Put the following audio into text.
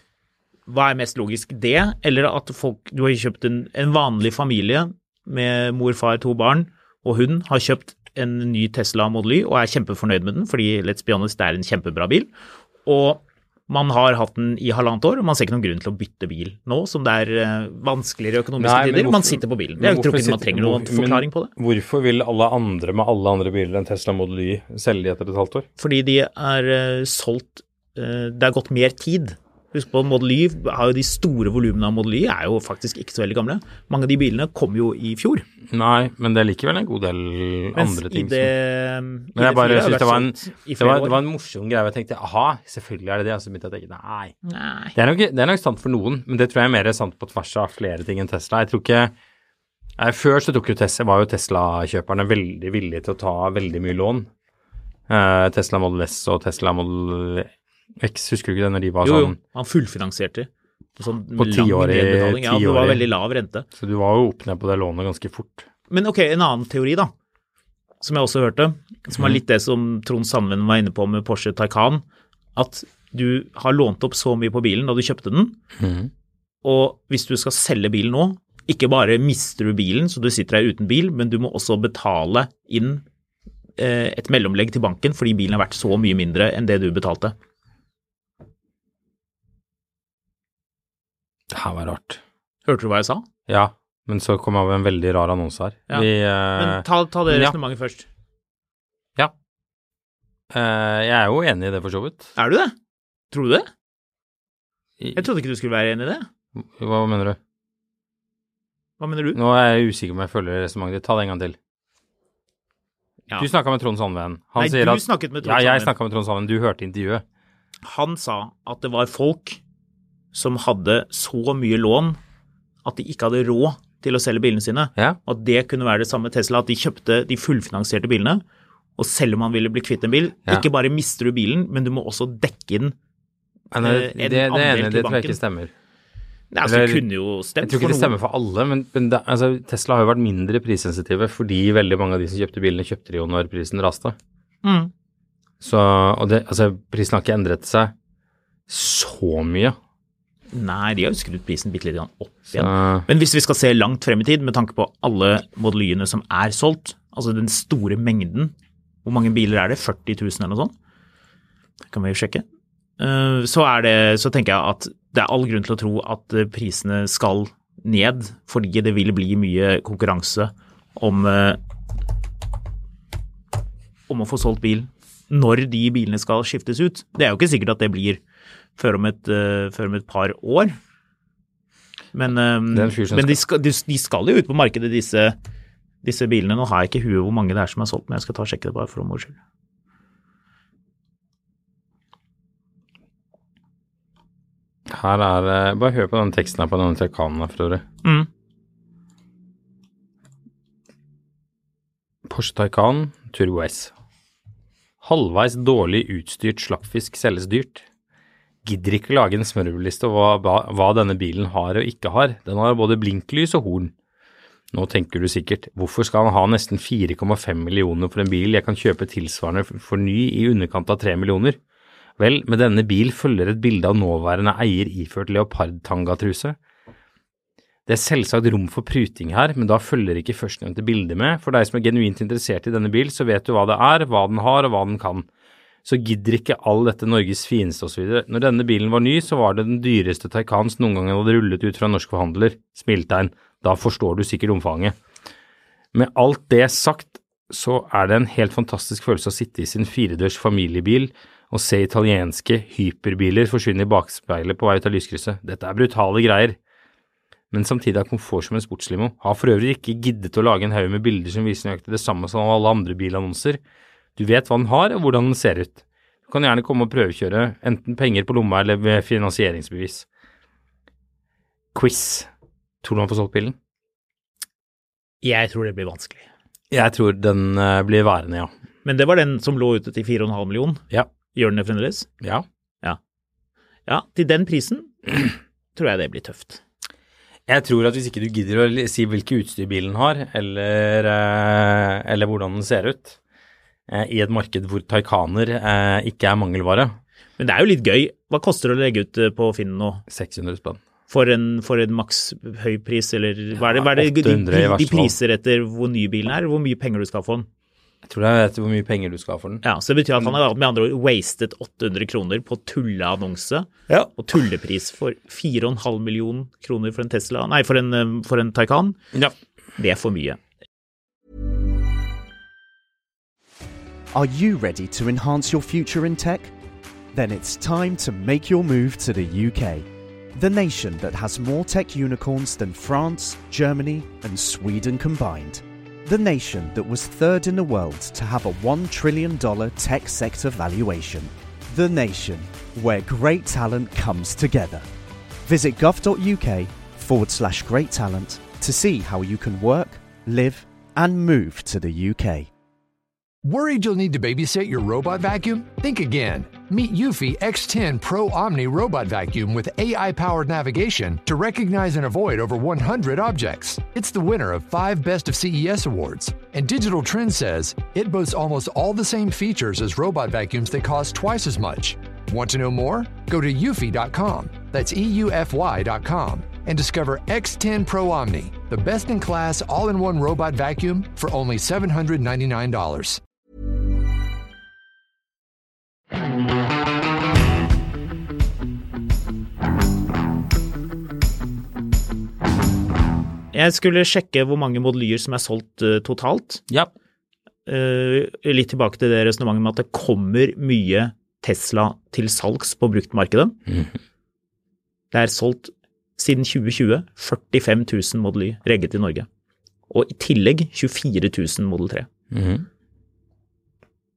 hva er mest logisk? Det, eller at folk Du har kjøpt en, en vanlig familie med mor, far, to barn, og hun har kjøpt en ny Tesla Model Y og er kjempefornøyd med den, fordi let's be honest, det er en kjempebra bil. Og man har hatt den i halvannet år, og man ser ikke noen grunn til å bytte bil nå som det er eh, vanskeligere økonomiske Nei, men tider. man hvorfor- sitter på bilen. men Jeg tror hvorfor ikke man sitter- trenger noen hvor- men forklaring på det. Hvorfor vil alle andre med alle andre biler enn Tesla Model Y selge de etter et halvt år? fordi de er eh, solgt eh, Det er gått mer tid. Husk på Model Y har jo de store volumene av Model Y, er jo faktisk ikke så veldig gamle. Mange av de bilene kom jo i fjor. Nei, men det er likevel en god del Mens andre ting i det, som i Men jeg bare fire har synes vært det var en, solgt i det flere var, det år. var en morsom greie. Jeg tenkte aha, selvfølgelig er det det. Og så begynte jeg å tenke nei. Nei. Det er, nok, det er nok sant for noen, men det tror jeg er mer sant på tvers av flere ting enn Tesla. Jeg tror ikke nei, Før så tok jo Tesla, var jo Tesla-kjøperne veldig villige til å ta veldig mye lån. Eh, Tesla Model S og Tesla Model X, husker du ikke det når de var Jo, jo. sånn Han fullfinansierte. sånn På lang tiårig- nedbetaling. Ja, det var tiårig. veldig lav rente. Så du var jo opp ned på det lånet ganske fort. Men ok, en annen teori da, som jeg også hørte, som var litt det som Trond Sandven var inne på med Porsche Taycan, at du har lånt opp så mye på bilen da du kjøpte den, Mhm. og hvis du skal selge bilen nå, ikke bare mister du bilen, så du sitter der uten bil, men du må også betale inn eh, et mellomlegg til banken fordi bilen er verdt så mye mindre enn det du betalte. Det her var rart. Hørte du hva jeg sa? Ja, men så kom jeg over en veldig rar annonse her. Ja, Vi, eh, Men ta, ta det ja. resonnementet først. ja. Eh, jeg er jo enig i det, for så vidt. Er du det? Tror du det? I- Jeg trodde ikke du skulle være enig i det. Hva mener du? Hva mener du? Nå er jeg usikker om jeg følger resonnementet ditt. Ta det en gang til. Ja. Du snakka med Trond Sandven. Han Nei, sier du at snakket med Trond Ja, jeg Sandven. snakka med Trond Sandven. Du hørte intervjuet. Han sa at det var folk som hadde så mye lån at de ikke hadde råd til å selge bilene sine. Ja. Og at det kunne være det samme Tesla, at de kjøpte de fullfinansierte bilene. Og selv om man ville bli kvitt en bil, Ja. ikke bare mister du bilen, men du må også dekke den. Nei, nei, Eh, det, en det, det andel ene til det tror jeg banken. ikke stemmer. Nei, altså, det Eller- kunne jo Jeg stemt tror ikke for det noen. stemmer for alle, men, men det, altså, Tesla har jo vært mindre prissensitive fordi veldig mange av de som kjøpte bilene, kjøpte de jo når prisen raste. Mm. Så, og det, altså, prisen har ikke endret seg så mye. Nei, de har jo skrudd prisen bitte litt opp Så, igjen. Men hvis vi skal se langt frem i tid, med tanke på alle Model Y-ene som er solgt, altså den store mengden Hvor mange biler er det? 40 000 eller noe sånt? Det kan vi jo sjekke. Eh, Så, er det, så tenker jeg at det er all grunn til å tro at eh, prisene skal ned, fordi det vil bli mye konkurranse om eh, om å få solgt bil når de bilene skal skiftes ut. Det er jo ikke sikkert at det blir før om et, eh, før om et par år. Men, eh, Det er en fyr som men de, skal, de, de skal jo ut på markedet, disse, disse bilene. Nå har jeg ikke i huet hvor mange det er som er solgt, men jeg skal ta og sjekke det bare for moro skyld. her er eh, Bare hør på den teksten her på denne Taycanen her, for øvrig. Mm. Porsche Taycan Turbo S. Halvveis dårlig utstyrt slappfisk selges dyrt. Gidder ikke lage en smørbrødliste over hva, hva denne bilen har og ikke har. Den har både blinklys og horn. Nå tenker du sikkert, hvorfor skal han ha nesten 4,5 millioner for en bil jeg kan kjøpe tilsvarende f- for ny i underkant av 3 millioner? Vel, med denne bil følger et bilde av nåværende eier iført leopardtangatruse. Det er selvsagt rom for pruting her, men da følger ikke førstnevnte bilde med. For deg som er genuint interessert i denne bil, så vet du hva det er, hva den har og hva den kan. Så gidder ikke all dette Norges fineste osv. Når denne bilen var ny, så var det den dyreste Taycan som noen gang hadde rullet ut fra norsk forhandler. Smiletegn. Da forstår du sikkert omfanget. Med alt det sagt, så er det en helt fantastisk følelse å sitte i sin firedørs familiebil og se italienske hyperbiler forsvinne i bakspeilet på vei ut av lyskrysset. Dette er brutale greier men samtidig har komfort som en sportslimo. Har for øvrig ikke giddet å lage en haug med bilder som viser nøyaktig det samme som alle andre bilannonser. Du vet hva den har, og hvordan den ser ut. Du kan gjerne komme og prøvekjøre, enten penger på lomma eller med finansieringsbevis. Quiz. Tror du han får solgt bilen? Jeg tror det blir vanskelig. Jeg tror den eh, blir værende, ja. Men det var den som lå ute til 4,5 million. Ja. Gjør den det fremdeles? Ja. Ja, til den prisen tror jeg det blir tøft. Jeg tror at hvis ikke du gidder å li- si hvilket utstyr bilen har, eller, eh, eller hvordan den ser ut, eh, i et marked hvor Taycaner eh, ikke er mangelvare, Men det er jo litt gøy. Hva koster det å legge ut eh, på Finn nå? 600 spenn. For en, for en maks høy pris, eller hva er det, hva er det de, 800 i de, hvert de fall. priser etter hvor ny bilen er, hvor mye penger du skal få den? Jeg tror jeg vet hvor mye penger du skal ha for den. Ja, Så det betyr at han Mm. har med andre ord wastet 800 kroner på tulleannonse Ja. og tullepris for 4,5 million kroner for en Tesla, nei, for en, eh, for en Taycan. Det er for mye. Are you ready to enhance your future in tech? Then it's time to make your move to the UK, the nation that has more tech unicorns than France, Germany, and Sweden combined. The nation that was third in the world to have a $1 trillion tech sector valuation. The nation where great talent comes together. Visit gov.uk forward slash great talent to see how you can work, live, and move to the UK. Worried you'll need to babysit your robot vacuum? Think again. Meet Eufy X10 Pro Omni Robot Vacuum with AI powered navigation to recognize and avoid over 100 objects. It's the winner of five Best of CES awards. And Digital Trends says it boasts almost all the same features as robot vacuums that cost twice as much. Want to know more? Go to eufy.com, that's E EUFY.com, and discover X10 Pro Omni, the best in class all in one robot vacuum for only $799. Jeg skulle sjekke hvor mange modellyer som er solgt eh, totalt. Ja. Eh, litt tilbake til det resonnementet med at det kommer mye Tesla til salgs på bruktmarkedet. Det er solgt siden 2020 45 000 Model Y regget i Norge. Og i tillegg 24 000 Model 3.